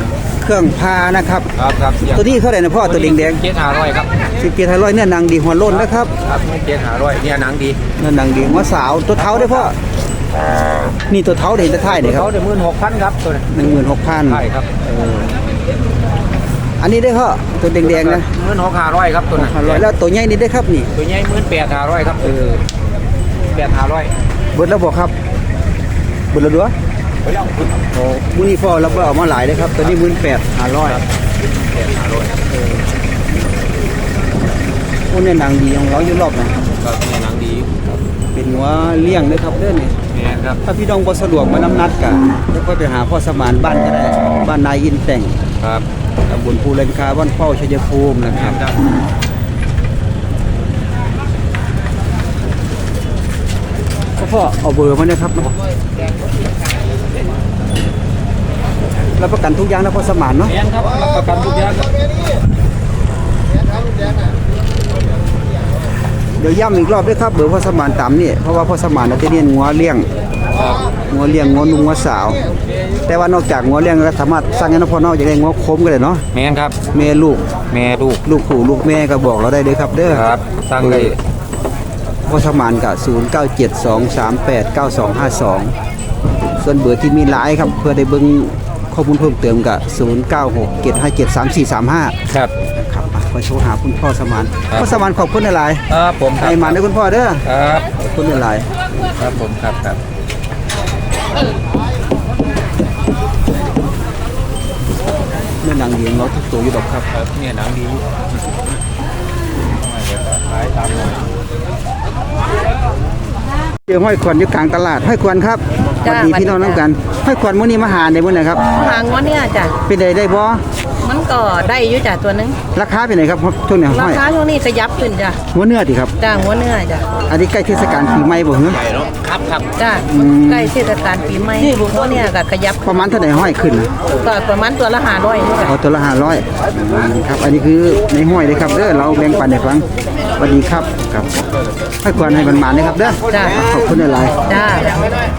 เครื่องพานะครับ ครับครับตัวนี้เท่าไหร่นะพ่อตัวแดงเจ็ดห้าร้อยครับๆสิบเกียร์ไทยร้อยเนี่ยหนังดีหัวโล้นนะครับครับเจ็ดห้าร้อยเนี่ยหนังดีเนี่ยหนังดีหัวสาวตัวเท้าได้อพ่อนี่ตัวเท้าเห็นจะท้ายนี่ครับเขาได้หมื่นหกพันครับตัวนี้หนึ่งหมื่นหกพันใช่ครับอันนี้ได้อพ่อตัวแดงๆนะหมื่นหกห้าร้อยครับตัวนั้นห้าร้อยแล้วตัวใหญ่นี่ได้อครับนี่ตัวใหญ่หมื่นแปดห้าร้อยครับเออแปดห้าร้อยเบิดแล้วบอกครับเบิดแล้วด้วย โอ้มื้อนี้พ่อเราก็เอามาหลายเลยครับตัวนี้หมื่นแปดห้าร้อยโอ้เนี่ยหนังดีของเราอยู่รอบนะครับเนี่ยหนังดีเป็นหัวเลี้ยงเลยครับเด้อนี่เนี่ยครับถ้าพี่น้องบ่สะดวกมาน้ำนัดกะแล้วก็ไปหาพ่อสมานบ้านก็ได้ บ้านนายอินแต่งครับตำบลภูเรนคาบ้านเป้าชัยภูมินะครับก็พ่อเอาเบอร์มาเนี่ยครับ รับประกันทุกอย่างนะพ่อสมานเนาะแม่นครับรับประกันทุกอย่างครับเดี๋ยวย้ำอีกรอบด้วยครับเบอร์พ่อสมานตามนี่เพราะว่าพ่อสมานเราจะเรียนงัวเลี้ยงงัวเลี้ยงงัวนุ่งงัวสาว แต่ว่านอกจากงัวเลี้ยงแล้วสามารถสร้างให้นพ่อเนอกอย่างได้งัวโคมก็ได้เนาะแม่นครับ แม่ลูกแม่ลูกลูกขู่ลูกแม่ก็บอกเราได้เลยครับเด้อครับสั่งได้พ่อสมานกับ0972389252 ส่วนเบอร์ที่มีหลายครับเพื่อได้เบิ่ง ข้อมูลเพิ่มเติมกับ 096 757 3435 ครับ ครับอะขอโทรหาคุณพ่อสมานพ่อสมานขอบคุณหลายครับผมคๆรับให้มาด้วยคุณพ่อเด้อครับขอบคุณหลายครับผมครับครับ ๆเมื่อนางเลี้ยงเราทุกตัวอยู่ดอกครับ ครับเนี่ยหนังดีขายตามหน่อย เจอห้อยควันอยู่กลางตลาดห้อยควันครับสจ้าวัสดีพี่น้องสวัสดีน้ำกันห้อยควันมื้อนี้มาหาในมื้อไหนครับหางว่าเนี่ยจ้ะเป็นไดได้บ่ มันก็ได้อยู่จ้ะตัวหนึงราคาเป็นไงครับช่วงนี้ราห้อยคาช่วงนี้ขยับขึ้นจ้ะหัวเนื้อติครับ จ้าหัวเนื้อจ้ะอันนี้ใกล้เทศกาลปีใหม่บ่เหรอ ครับครับจ้าอืม ใกล้เทศกาลปีใหม่หัวเนี่ยก็ขยับประมาณเท่าไหร่ห้อยขึ้นก็ประมาณตัวละห้าร้อยนี่จ้ะเอาตัวละ500ครับอันนี้คือในห้อยเลยครับเด้อเราแบ่งปันให้ฟังสวัสดีครับครับห้อยควันให้มันมานะครับเด้อจ้าขอบคุณหลายๆ จ้า